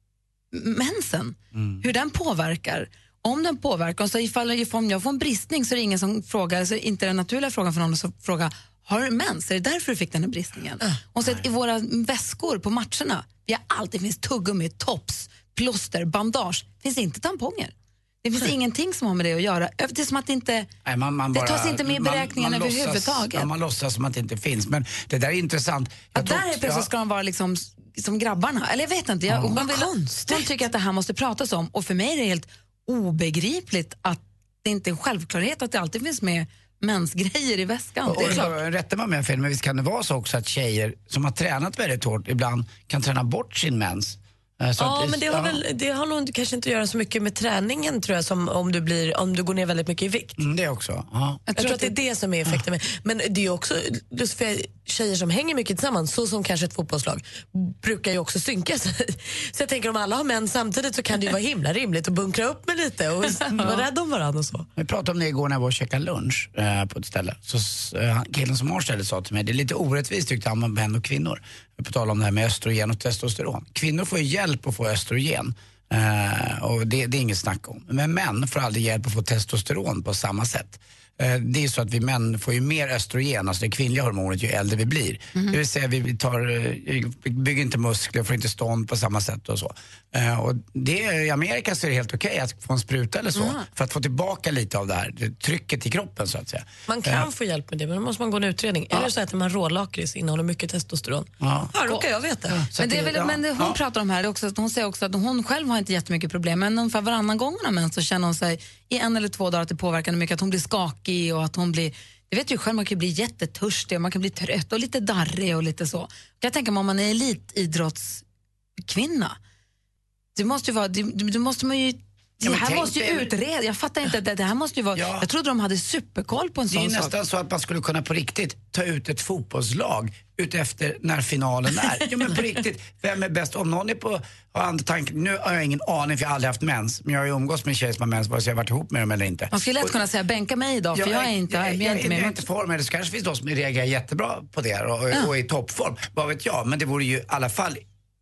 mensen. Hur den påverkar. Om den påverkar, så ifall om jag får en bristning så är det ingen som frågar, så är det inte den naturliga frågan för någon att fråga har du mens? Är det därför du fick den här bristningen? Hon säger att i våra väskor på matcherna, vi har alltid finns tuggummi, tops, plåster, bandage. Det finns inte tamponger. Det finns ingenting som har med det att göra. Det är som att det inte... Nej, man, man Det bara, tas inte med i man- beräkningen man låtsas- överhuvudtaget. Ja, man låtsas som att det inte finns. Men det där är intressant. Jag Att tror- där är plötsligt ska de vara liksom som grabbarna. Eller jag vet inte. Jag, hon, vill, hon tycker att det här måste pratas om och för mig är det helt obegripligt att det är inte en självklarhet att det alltid finns med mensgrejer i väskan. Och, Det är klart. och, rätta mig om jag fel, men visst kan det vara så också att tjejer som har tränat väldigt hårt ibland kan träna bort sin mens? Eh, så Ja, att men det har, väl, det har nog kanske inte att göra så mycket med träningen tror jag som om du, blir, om du går ner väldigt mycket i vikt. Mm, det också. Ja. Jag, tror att det är det som är effekten. Med. Men det är också just för tjejer som hänger mycket tillsammans, så som kanske ett fotbollslag, brukar ju också synka sig. Så jag tänker om alla har män samtidigt så kan det ju vara himla rimligt att bunkra upp med lite och vara rädd om varandra och så. Vi pratade om det igår när jag var och käkade lunch eh, på ett ställe. Så eh, killen som har stället sa till mig, det är lite orättvist tyckte han med män och kvinnor. På tal om det här med östrogen och testosteron. Kvinnor får ju hjälp att få östrogen. Eh, och det, det är inget snack om. Men män får aldrig hjälp att få testosteron på samma sätt. Eh, Det är så att vi män får ju mer östrogen, alltså det kvinnliga hormonet, ju äldre vi blir. Det vill säga vi tar, eh, bygger inte muskler, får inte stånd på samma sätt och så. Eh, Och det, I Amerika så är det helt okej att få en spruta eller så Mm. för att få tillbaka lite av det här det, trycket i kroppen så att säga. Man kan Eh, få hjälp med det, men då måste man gå en utredning. Eller så äter man rålakrits, innehåller mycket testosteron. Ja. Ja, råkar jag veta. Men, det är väl, men det hon pratar om här är också hon säger också att hon själv har inte jättemycket problem men ungefär varannan gång hon har mens så känner hon sig i en eller två dagar att det påverkar henne mycket, att hon blir skakig och att hon blir jag vet ju själv, man kan bli jättetörstig och man kan bli trött och lite darrig och lite så. Jag tänker mig om man är elitidrottskvinna, det måste ju vara, det, det måste man ju Ja, men här måste ju utreda. Jag fattar inte. Det, det här måste ju vara, Jag trodde de hade superkoll på en Det är sån ju sak. nästan så att man skulle kunna på riktigt ta ut ett fotbollslag utefter när finalen är. Jo men på riktigt, vem är bäst? Om någon är på, har andra tanken, nu har jag ingen aning för jag har aldrig haft mens, men jag har ju umgås med tjejer som har mens vare sig jag har varit ihop med dem eller inte. Man skulle lätt kunna säga bänka mig idag för jag, är inte, jag, jag, jag, är inte jag, med. är inte i form, eller så kanske det finns de som reagerar jättebra på det och, och, Ja. och är i toppform. Vad vet jag, men det vore ju i alla fall